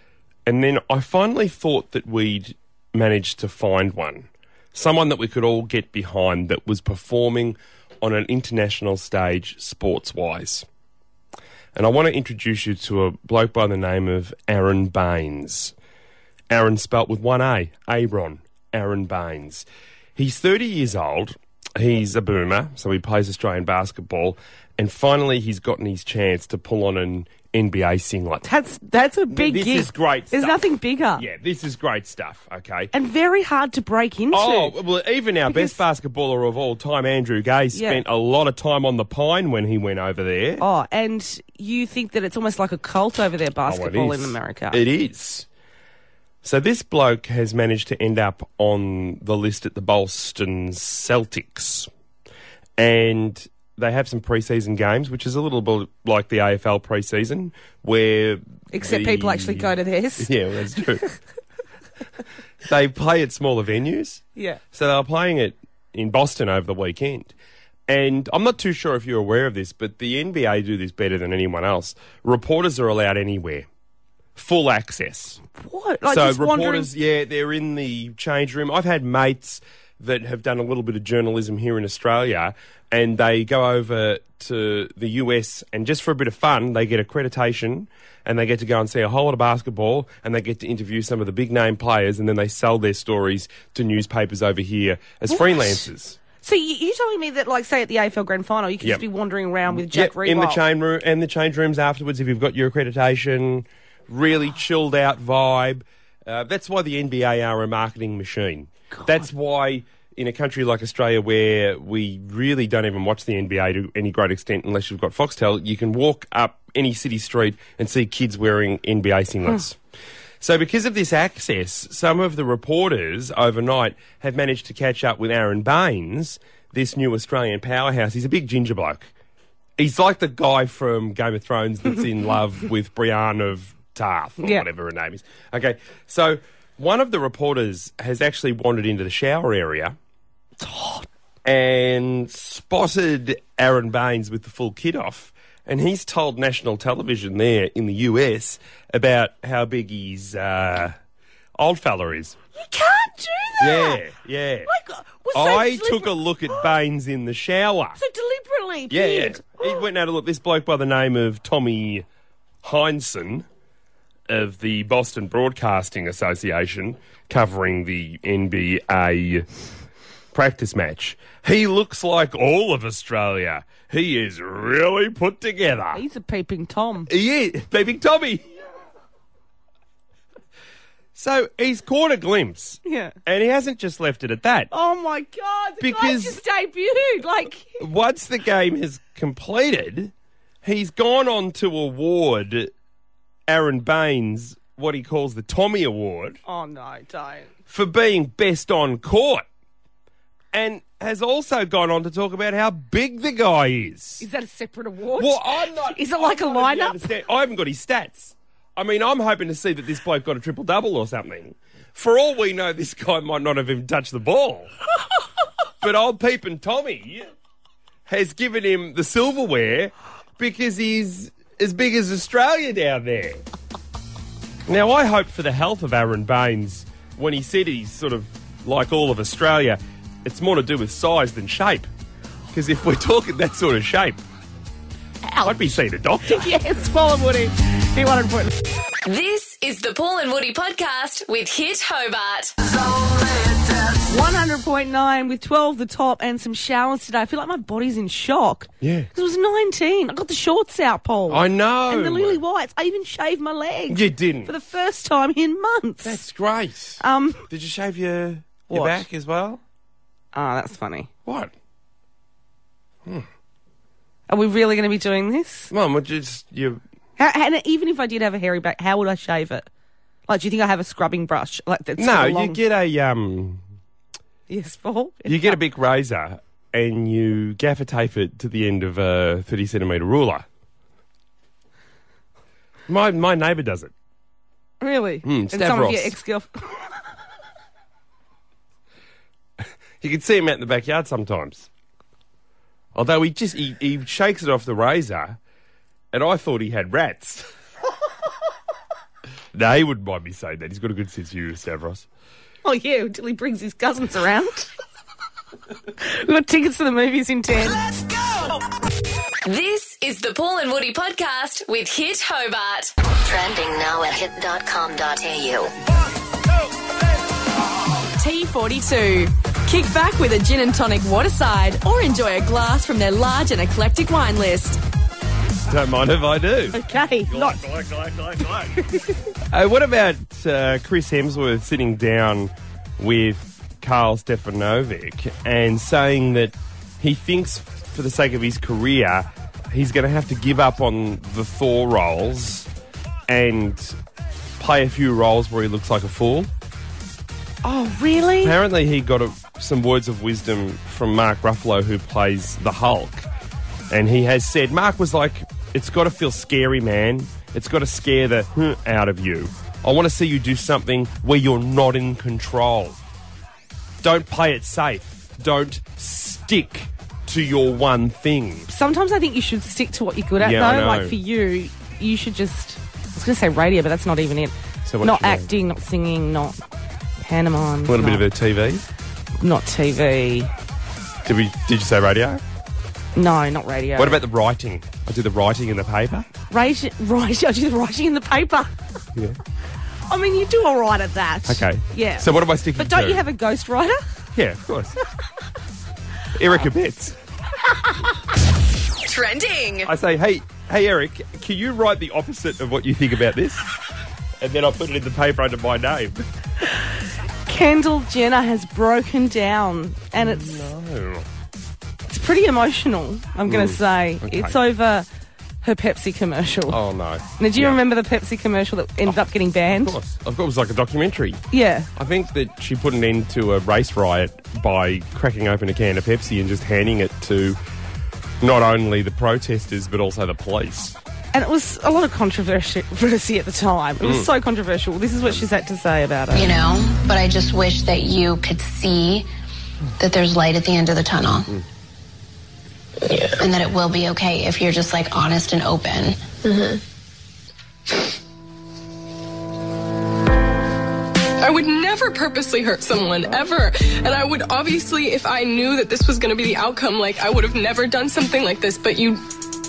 And then I finally thought that we'd managed to find one. Someone that we could all get behind that was performing on an international stage sports wise. And I want to introduce you to a bloke by the name of Aaron Baines. Aaron spelt with one A, Aaron, Aaron Baines. He's 30 years old. He's a boomer, so he plays Australian basketball. And finally, he's gotten his chance to pull on an NBA singlet. That's that's a big This gig. is great There's stuff. nothing bigger. Yeah, this is great stuff, okay? And very hard to break into. Oh, well, even our Because- best basketballer of all time, Andrew Gay, Yeah. spent a lot of time on the pine when he went over there. Oh, and you think that it's almost like a cult over there, Oh, it basketball is. in America. It is. So this bloke has managed to end up on the list at the Boston Celtics. And they have some preseason games, which is a little bit like the AFL preseason, where. Except the- people actually go to this. Yeah, well, that's true. they play at smaller venues. Yeah. So they were playing it in Boston over the weekend. And I'm not too sure if you're aware of this, but the NBA do this better than anyone else. Reporters are allowed anywhere, full access. What? Like so just wandering. reporters, yeah, they're in the change room. I've had mates that have done a little bit of journalism here in Australia, and they go over to the US, and just for a bit of fun, they get accreditation, and they get to go and see a whole lot of basketball, and they get to interview some of the big name players, and then they sell their stories to newspapers over here as freelancers. So you, you're telling me that, like, say at the AFL Grand Final, you could Yep. just be wandering around with Jack Yep, in the Rewalt. chain room and the change rooms afterwards if you've got your accreditation really chilled out vibe uh, that's why the nba are a marketing machine that's why in a country like australia where we really don't even watch the nba to any great extent unless you've got foxtel you can walk up any city street and see kids wearing nba singlets Hmm. So, because of this access, some of the reporters overnight have managed to catch up with Aaron Baines, this new Australian powerhouse. He's a big ginger bloke He's like the guy from Game of Thrones that's in love with Brienne of Tarth or Yeah. whatever her name is. Okay, so one of the reporters has actually wandered into the shower area and spotted Aaron Baines with the full kit off. And he's told national television there in the US about how big his uh, old fella is. You can't do that. Yeah, yeah. Like, was so I deliberate- took a look at Baines in the shower. So deliberately. Oh, Yeah, yeah. did. He went and had a look. This bloke by the name of Tommy Heinsohn of the Boston Broadcasting Association, covering the NBA practice match. He looks like all of Australia. He is really put together. He's a peeping Tom. He is, baby Tommy. So he's caught a glimpse. Yeah. And he hasn't just left it at that. Oh my God! The Because- because just debuted. Like, once the game is completed, he's gone on to award Aaron Baines what he calls the Tommy Award oh no, don't. for being best on court. And has also gone on to talk about how big the guy is. Is that a separate award? Well, I'm not. Is it like a I'm not lineup? understand- I haven't got his stats. I mean, I'm hoping to see that this bloke got a triple double or something. For all we know, this guy might not have even touched the ball. but old peeping Tommy has given him the silverware because he's as big as Australia down there. Now, I hope for the health of Aaron Baines when he said he's sort of like all of Australia, it's more to do with size than shape. Because if we're talking that sort of shape, I'd be seeing a doctor. Yes, Paul and Woody. He wanted point. This is the Paul and Woody podcast with Hit Hobart. 100.9 with 12 the top and some showers today. I feel like my body's in shock. Yeah. 'Cause it was 19. I got the shorts out, Paul. I know. And the lily whites. I even shaved my legs. Oh, You didn't. For the first time in months. That's great. um. Did you shave your, What? your back as well? Oh, that's funny. What? Are we really going to be doing this? Mum, would you just you? How, and even if I did have a hairy back, how would I shave it? Like, do you think I have a scrubbing brush? Like that's No, got a you long- get a um, yes, Paul. you get a big razor and you gaffer tape it to the end of a thirty centimeter ruler. My my neighbour does it. really. Hmm, and some Stavros. of your ex girlfriend. You can see him out in the backyard sometimes. Although he just he, he shakes it off the razor, and I thought he had rats. no, he wouldn't mind me saying that. He's got a good sense of humour, Stavros. oh yeah, until he brings his cousins around. We've got tickets to the movies in ten. This is the Paul and Woody podcast with Hit Hobart. Trending now at hit.com.au. T42. Kick back with a gin and tonic waterside or enjoy a glass from their large and eclectic wine list. Don't mind if I do. Okay, not Uh, what about uh, Chris Hemsworth sitting down with Carl Stefanovic and saying that he thinks, for the sake of his career, he's going to have to give up on the Thor roles and play a few roles where he looks like a fool? Oh, really? Apparently, he got a, some words of wisdom from Mark Ruffalo, who plays the Hulk. And he has said, Mark was like, it's got to feel scary, man. It's got to scare the huh out of you. I want to see you do something where you're not in control. Don't play it safe. Don't stick to your one thing. Sometimes I think you should stick to what you're good at, Yeah, I though. know. Like for you, you should just. I was going to say radio, but that's not even it. So what not should I- acting, not singing, not pantomime. A little bit of a TV. Not TV. Did, we, did you say radio? No, not radio. What about the writing? I do the writing in the paper. Write, write, I do the writing in the paper. Yeah. I mean, you do all right at that. Okay. Yeah. So what am I sticking But don't to? you have a ghostwriter? Yeah, of course. Ah. Erica Betts. Trending. I say, hey, hey, Eric, can you write the opposite of what you think about this? And then I'll put it in the paper under my name. Kendall Jenner has broken down, and it's Oh. it's pretty emotional. I'm going to say Okay. it's over her Pepsi commercial. Oh, no. Now, do you Yeah. remember the Pepsi commercial that ended up getting banned? Of course. Of course, it was like a documentary. Yeah. I think that she put an end to a race riot by cracking open a can of Pepsi and just handing it to not only the protesters but also the police. And it was a lot of controversy at the time. It Mm. was so controversial. This is what she's had to say about it. you know, but I just wish that you could see that there's light at the end of the tunnel. And that it will be okay if you're just like honest and open. I would never purposely hurt someone, ever. And I would obviously, if I knew that this was going to be the outcome, like, I would have never done something like this, but you.